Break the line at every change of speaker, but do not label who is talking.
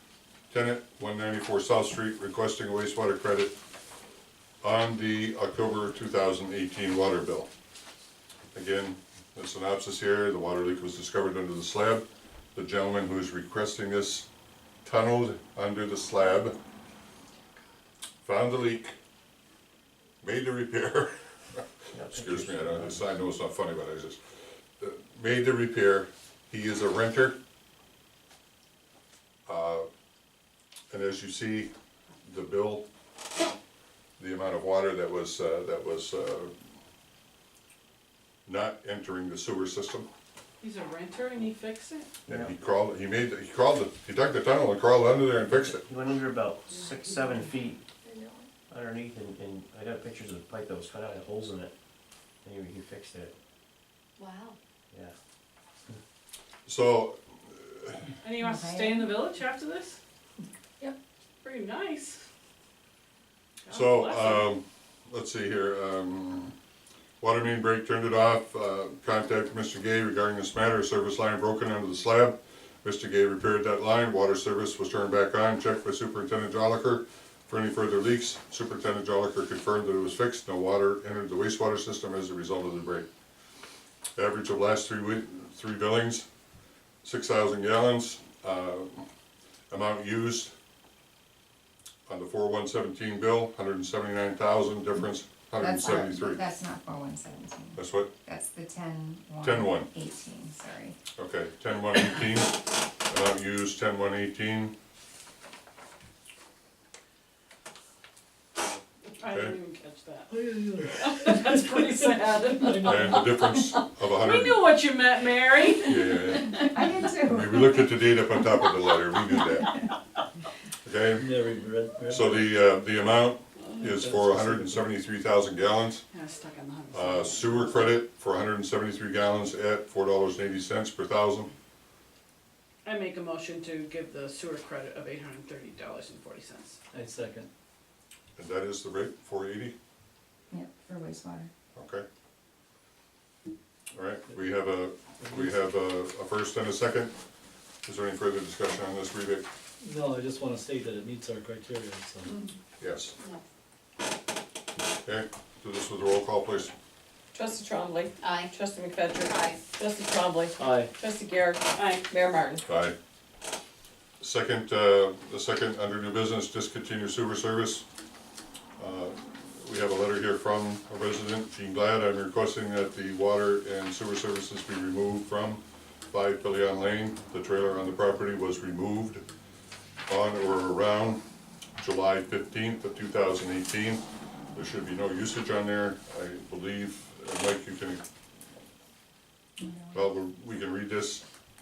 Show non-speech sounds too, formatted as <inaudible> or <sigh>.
tenant, one ninety-four South Street, requesting a wastewater credit on the October two thousand eighteen water bill. Again, the synopsis here, the water leak was discovered under the slab. The gentleman who is requesting this tunneled under the slab, found the leak, made the repair. Excuse me, I don't, it's- I know it's not funny, but I just, uh, made the repair. He is a renter. Uh, And as you see, the bill, the amount of water that was, uh, that was uh, not entering the sewer system.
He's a renter and he fixed it?
And he
Yeah.
crawled, he made, the- he crawled, the- he dug the tunnel and crawled under there and fixed it.
He went under about six, seven feet underneath and, and I got pictures of the pipe that was cut out, had holes in it. And he, he fixed it,
Wow.
yeah.
Oh,
So
And he wants to stay in the village after this?
Yep.
Pretty nice. God
So,
bless him.
um, let's see here, um, water main break, turned it off, uh, contacted Mr. Gay regarding this matter, service line broken under the slab. Mr. Gay repaired that line, water service was turned back on, checked by Superintendent Joliker for any further leaks. Superintendent Joliker confirmed that it was fixed, no water entered the wastewater system as a result of the break. Average of last three week, three billings, six thousand gallons, uh, amount used, on the four one seventeen bill, hundred and seventy-nine thousand, difference, hundred and
That's not-
seventy-three.
That's not four one seventeen,
That's what,
that's the ten one.
10-1.
Eighteen, sorry. <laughs>
okay, ten one eighteen, amount used, ten one eighteen,
I didn't
okay.
even catch that. <laughs> That's pretty sad.
and the difference of a
We <laughs>
hundred.
knew what you meant, Mary.
Yeah, yeah, yeah.
I did
<laughs> I mean,
too.
we looked at the date up on top of the letter, we knew that. Okay,
Never even read,
so the, uh, the amount is for hundred and seventy-three thousand gallons.
I was stuck on the hundred.
Uh, sewer credit for hundred and seventy-three gallons at four dollars and eighty cents per thousand.
I make a motion to give the sewer credit of eight hundred and thirty dollars and forty cents.
I second.
And that is the rate, four eighty,
Yep, for wastewater.
okay? All right, we have a, we have a, a first and a second. Is there any further discussion on this rebate?
No, I just wanna state that it meets our criteria, so.
Yes. Okay, do this with a roll call, please.
Trustee Trombley.
Aye.
Trustee McFetrich. Aye. Trustee Trombley.
Aye.
Trustee Garrett.
Aye.
Mayor Martin.
Aye. Second, uh, the second under new business, discontinue sewer service. Uh, We have a letter here from a resident, Gene Glad, I'm requesting that the water and sewer services be removed from five Pillion Lane. The trailer on the property was removed on or around July fifteenth of two thousand eighteen. There should be no usage on there, I believe, uh, Mike, you can, well, we- we can read this.